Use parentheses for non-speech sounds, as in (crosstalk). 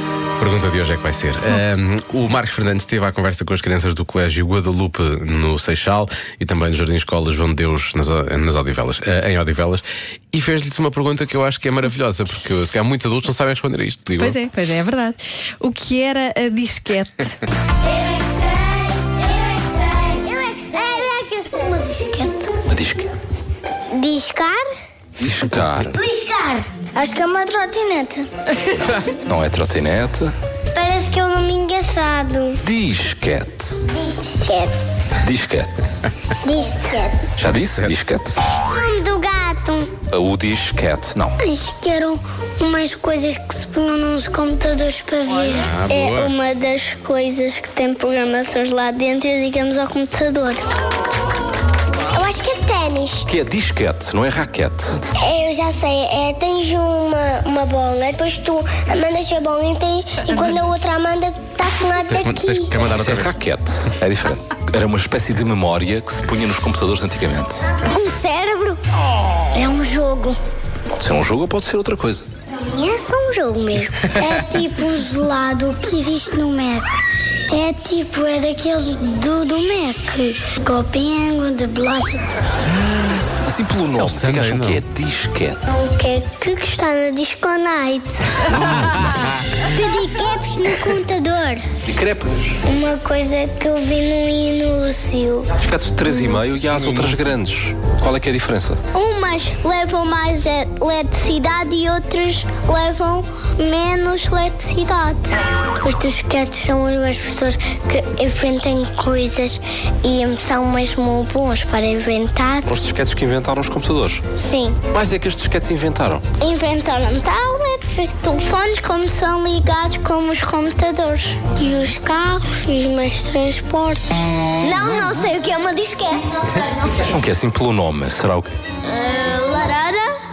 A Pergunta de hoje é que vai ser. Um, o Marcos Fernandes esteve à conversa com as crianças do Colégio Guadalupe no Seixal e também no Jardim Escola João de Deus nas, O- nas Odivelas, eh, em Odivelas e fez-lhes uma pergunta que eu acho que é maravilhosa, porque se calhar muitos adultos não sabem responder a isto. Digo. Pois é, pois é, é verdade. O que era a disquete? Uma disquete. Uma disque. Discar? Discar. Discar! Acho que é uma trotinete. Não é trotinete. Parece que é um nome engraçado. Disquete. Disquete. Disquete. Disquete. Já disse? Disquete. Ah, O nome do gato. O disquete. Não. Acho que eram umas coisas que se punham nos computadores para ver. Ah, boa. é uma das coisas que tem programações lá dentro e ligamos ao computador. Eu acho que é ténis. Que é disquete, não é raquete. Eu já sei, é, tens uma, uma bola, depois tu mandas a bola e, tem, e quando a outra manda, tu tá com lado Tens que- tens daqui. que mandar Isso é outra vez. raquete. É diferente. Era uma espécie de memória que se punha nos computadores antigamente. Um cérebro Oh. é um jogo. Pode ser um jogo ou pode ser outra coisa. É só um jogo mesmo. (laughs) É tipo um gelado que existe no Mac. É tipo, é daqueles do, do Mac. Copengo, de bolacha. Assim pelo nome, o que é Sunday, que acham não. que é disquete? O que é que está na Disco Night? (laughs) Pedi caps no computador. E crepas. Uma coisa que eu vi no inúcio. Disquetes de 3,5 e há as outras grandes. Qual é que é a diferença? Umas levam mais e- eletricidade e outras levam menos eletricidade. Os disquetes são as pessoas que inventam coisas e são mesmo bons para inventar. Os disquetes que inventaram os computadores. Sim. Mais é que estes disquetes inventaram. Inventaram tablets, Tá, telefones, como são ligados como os computadores. E os carros e os meios de transporte. Não, não sei o que é uma disquete. Acham que é assim pelo nome? Será o quê? Larara?